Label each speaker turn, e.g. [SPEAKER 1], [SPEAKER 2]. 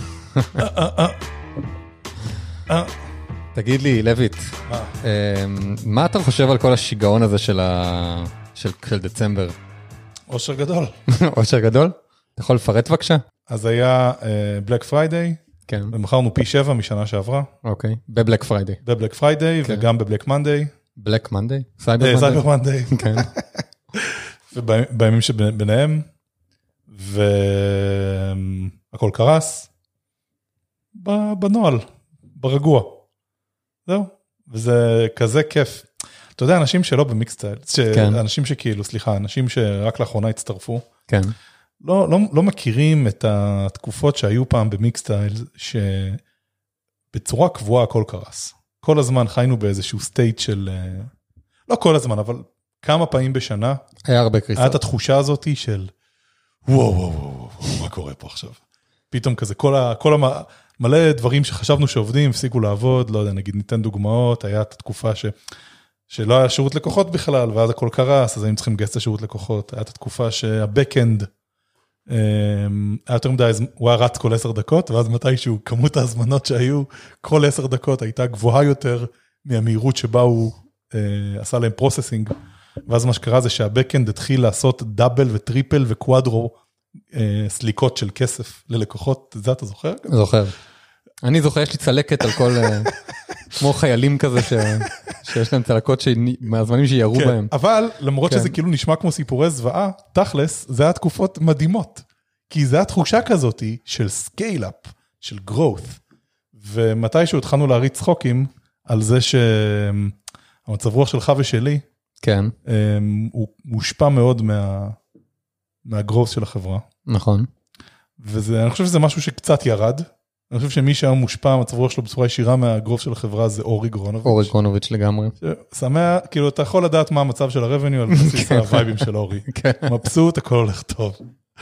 [SPEAKER 1] אה,
[SPEAKER 2] תגיד לי, לויט, אמ, מה אתה חושב על כל השיגעון הזה של ה- של של דצמבר?
[SPEAKER 1] אושר גדול.
[SPEAKER 2] אושר גדול? אתה יכול לפרט בבקשה?
[SPEAKER 1] אז היה בלק פריידיי,
[SPEAKER 2] כן.
[SPEAKER 1] ומכרנו פי 7 משנה שעברה,
[SPEAKER 2] אוקיי. בבלק פריידיי.
[SPEAKER 1] בבלק פריידיי
[SPEAKER 2] כן.
[SPEAKER 1] וגם בבלק מנדיי,
[SPEAKER 2] בלק מנדיי? סייבר
[SPEAKER 1] סייבר
[SPEAKER 2] מנדיי?
[SPEAKER 1] מנדיי,
[SPEAKER 2] כן.
[SPEAKER 1] ובימים שביניהם, והכל קרס, ב- בנוהל, ברגוע. זהו, וזה כזה כיף. אתה יודע, אנשים שלא במיקסטייל, ש-
[SPEAKER 2] כן.
[SPEAKER 1] אנשים שכאילו, סליחה, אנשים שרק לאחרונה הצטרפו,
[SPEAKER 2] כן.
[SPEAKER 1] לא, לא, לא מכירים את התקופות שהיו פעם במיקסטייל, שבצורה קבועה הכל קרס. כל הזמן חיינו באיזשהו סטייט של, אה, לא כל הזמן, אבל כמה פעמים בשנה,
[SPEAKER 2] היה הרבה
[SPEAKER 1] היה את
[SPEAKER 2] קריסות.
[SPEAKER 1] התחושה הזאת של, וואו, וואו, וואו, וואו, מה קורה פה עכשיו? פתאום כזה, כל, ה, כל המ, מלא דברים שחשבנו שעובדים, הפסיקו לעבוד, לא יודע, נגיד ניתן דוגמאות, היה את התקופה ש... שלא היה שירות לקוחות בכלל, ואז הכל קרס, אז היינו צריכים לגייס את השירות לקוחות. היה את התקופה שהבקאנד, אמ, היה יותר מדי, זמ- הוא היה רץ כל עשר דקות, ואז מתישהו כמות ההזמנות שהיו כל עשר דקות הייתה גבוהה יותר מהמהירות שבה הוא אה, עשה להם פרוססינג. ואז מה שקרה זה שהבקאנד התחיל לעשות דאבל וטריפל וקוואדרו אה, סליקות של כסף ללקוחות, את זה אתה זוכר?
[SPEAKER 2] זוכר. אני זוכר, יש לי צלקת על כל... אה, כמו חיילים כזה ש- שיש להם צלקות שהיא- מהזמנים שירו בהם.
[SPEAKER 1] אבל למרות
[SPEAKER 2] כן.
[SPEAKER 1] שזה כאילו נשמע כמו סיפורי זוועה, תכלס, זה היה תקופות מדהימות. כי זה היה תחושה כזאת של סקייל-אפ, של growth. ומתישהו התחלנו להריץ צחוקים על זה שהמצב רוח שלך ושלי
[SPEAKER 2] כן,
[SPEAKER 1] אה, הוא מושפע מאוד מה... מהgrowth של החברה.
[SPEAKER 2] נכון.
[SPEAKER 1] וזה, אני חושב שזה משהו שקצת ירד. אני חושב שמי שהיום מושפע מצב רוח שלו בצורה ישירה מהגרוף של החברה זה אורי גרונוביץ'.
[SPEAKER 2] אורי גרונוביץ' לגמרי.
[SPEAKER 1] שמח, כאילו אתה יכול לדעת מה המצב של הרבניו על בסיס
[SPEAKER 2] כן.
[SPEAKER 1] הווייבים של אורי.
[SPEAKER 2] כן.
[SPEAKER 1] מבסוט, הכל הולך טוב.